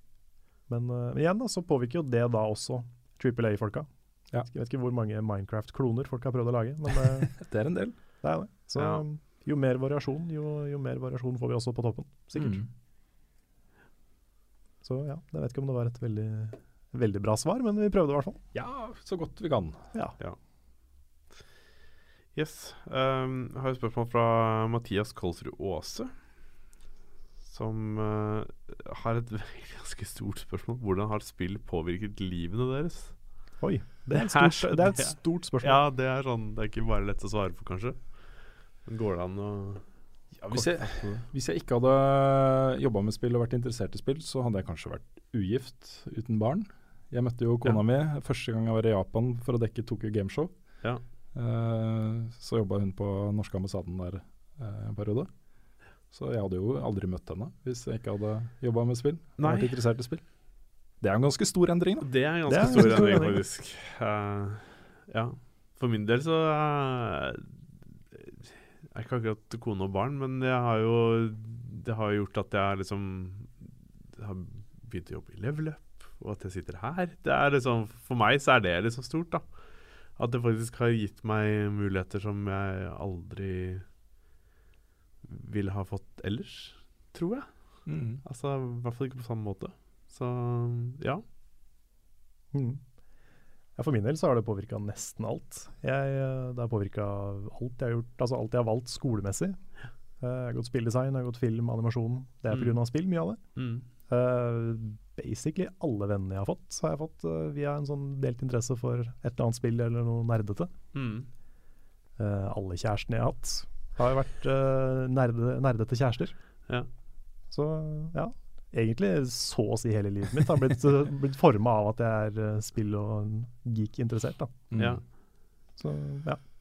Men, uh, men igjen da, så påvirker jo det da også Triple A-folka. Ja. Jeg vet ikke hvor mange Minecraft-kloner folk har prøvd å lage, men det, Det er en del. det er det. Så Ja. Jo mer variasjon, jo, jo mer variasjon får vi også på toppen. Sikkert. Mm. Så ja, jeg vet ikke om det var et veldig, veldig bra svar, men vi prøvde i hvert fall. Ja, så godt vi kan. Ja. Yes. Um, jeg har et spørsmål fra Mathias Kolsrud Aase. Som uh, har et ganske stort spørsmål. Hvordan har spill påvirket livene deres? Oi, det er stort, det er et stort spørsmål. Ja, det er sånn Det er ikke bare lett å svare på, kanskje. Går det an å Ja, hvis, jeg, hvis jeg ikke hadde jobba med spill og vært interessert i spill, så hadde jeg kanskje vært ugift uten barn. Jeg møtte jo kona mi første gang jeg var i Japan for å dekke Tokyo Gameshow. Ja. Uh, så jobba hun på norske ambassaden der uh, en periode. Så jeg hadde jo aldri møtt henne hvis jeg ikke hadde jobba med spill. Nei. Vært interessert i spill. Det er en ganske stor endring, da. Det er en ganske er en stor stor endring, faktisk. Uh, ja. For min del så er ikke akkurat kone og barn, men jeg har jo Det har gjort at jeg liksom har begynt å jobbe i Level Up, og at jeg sitter her. Det er liksom, for meg så er det liksom stort, da. At det faktisk har gitt meg muligheter som jeg aldri ville ha fått ellers, tror jeg. Altså, I hvert fall ikke på samme måte. Så ja. Mm. Ja, for min del så har det påvirka nesten alt. Jeg, eh, det har påvirka alt jeg har gjort, altså alt jeg har valgt skolemessig. Eh, Jeg har gått spilldesign, jeg har gått film, animasjon. Det er Mm. pga. spill, mye av det. Mm. Uh, basically alle vennene jeg har fått, har jeg fått uh, via en sånn delt interesse for et eller annet spill eller noe nerdete. Mm. Uh, alle kjærestene jeg har hatt, har jo vært nerde, nerdete kjærester. Ja. Så ja, egentlig så å si hele livet mitt har blitt, blitt forma av at jeg er eh, spill- og geek-interessert. da. Mm. Ja. Så ja.